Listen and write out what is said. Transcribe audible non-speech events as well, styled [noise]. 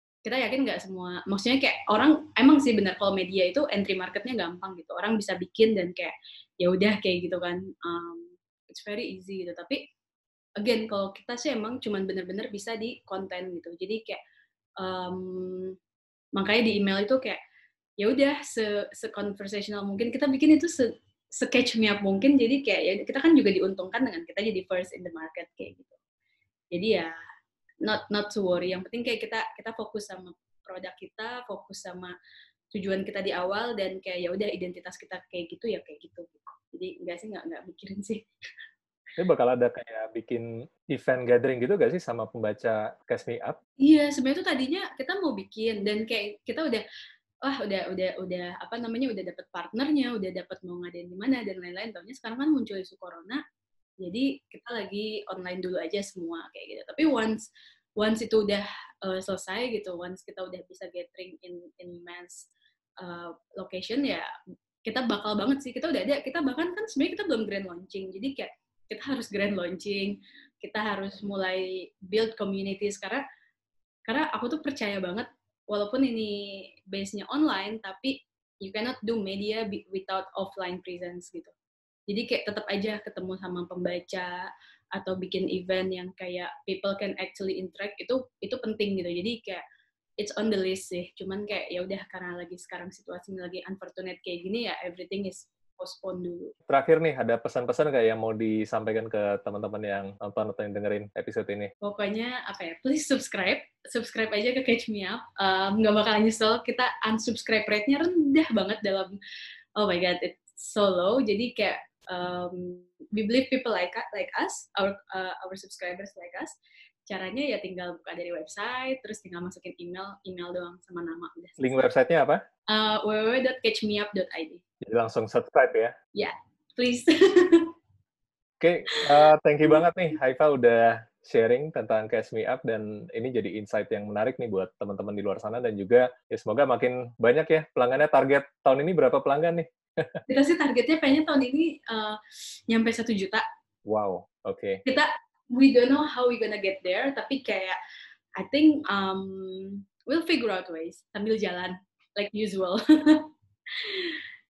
kita yakin nggak semua maksudnya kayak orang emang sih benar kalau media itu entry marketnya gampang gitu. Orang bisa bikin dan kayak ya udah kayak gitu kan. Um, it's very easy gitu. Tapi again kalau kita sih emang cuman bener-bener bisa di konten gitu. Jadi kayak um, makanya di email itu kayak ya udah se, se conversational mungkin. Kita bikin itu se, se catch me up mungkin jadi kayak ya kita kan juga diuntungkan dengan kita jadi first in the market kayak gitu. Jadi ya not not to worry. Yang penting kayak kita kita fokus sama produk kita fokus sama tujuan kita di awal dan kayak ya udah identitas kita kayak gitu ya kayak gitu. Jadi enggak sih nggak nggak mikirin sih [laughs] Ini bakal ada kayak bikin event gathering gitu gak sih sama pembaca Cash Me Up? Iya, sebenarnya tuh tadinya kita mau bikin dan kayak kita udah wah udah udah udah apa namanya udah dapet partnernya, udah dapet mau ngadain di mana dan lain-lain. Tahunya sekarang kan muncul isu corona, jadi kita lagi online dulu aja semua kayak gitu. Tapi once once itu udah uh, selesai gitu, once kita udah bisa gathering in in mass uh, location ya kita bakal banget sih kita udah ada kita bahkan kan sebenarnya kita belum grand launching jadi kayak kita harus grand launching, kita harus mulai build communities karena karena aku tuh percaya banget walaupun ini base-nya online tapi you cannot do media without offline presence gitu. Jadi kayak tetap aja ketemu sama pembaca atau bikin event yang kayak people can actually interact itu itu penting gitu. Jadi kayak it's on the list sih. Cuman kayak ya udah karena lagi sekarang situasinya lagi unfortunate kayak gini ya everything is postpone dulu. Terakhir nih, ada pesan-pesan kayak yang mau disampaikan ke teman-teman yang nonton atau yang dengerin episode ini? Pokoknya apa ya, please subscribe. Subscribe aja ke Catch Me Up. Um, nggak bakal nyesel, kita unsubscribe rate-nya rendah banget dalam, oh my god, it, solo. Jadi kayak um, we believe people like like us, our uh, our subscribers like us. Caranya ya tinggal buka dari website, terus tinggal masukin email, email doang sama nama udah. Link websitenya apa? Uh, www.catchmeup.id. Jadi langsung subscribe ya. Ya, yeah, please. [laughs] Oke, okay, uh, thank you banget nih Haifa udah sharing tentang Catch Me Up dan ini jadi insight yang menarik nih buat teman-teman di luar sana dan juga ya semoga makin banyak ya pelanggannya target tahun ini berapa pelanggan nih? [laughs] Kita sih targetnya pengen tahun ini uh, nyampe satu juta. Wow, oke. Okay. Kita we don't know how we gonna get there, tapi kayak I think um, we'll figure out ways sambil jalan like usual.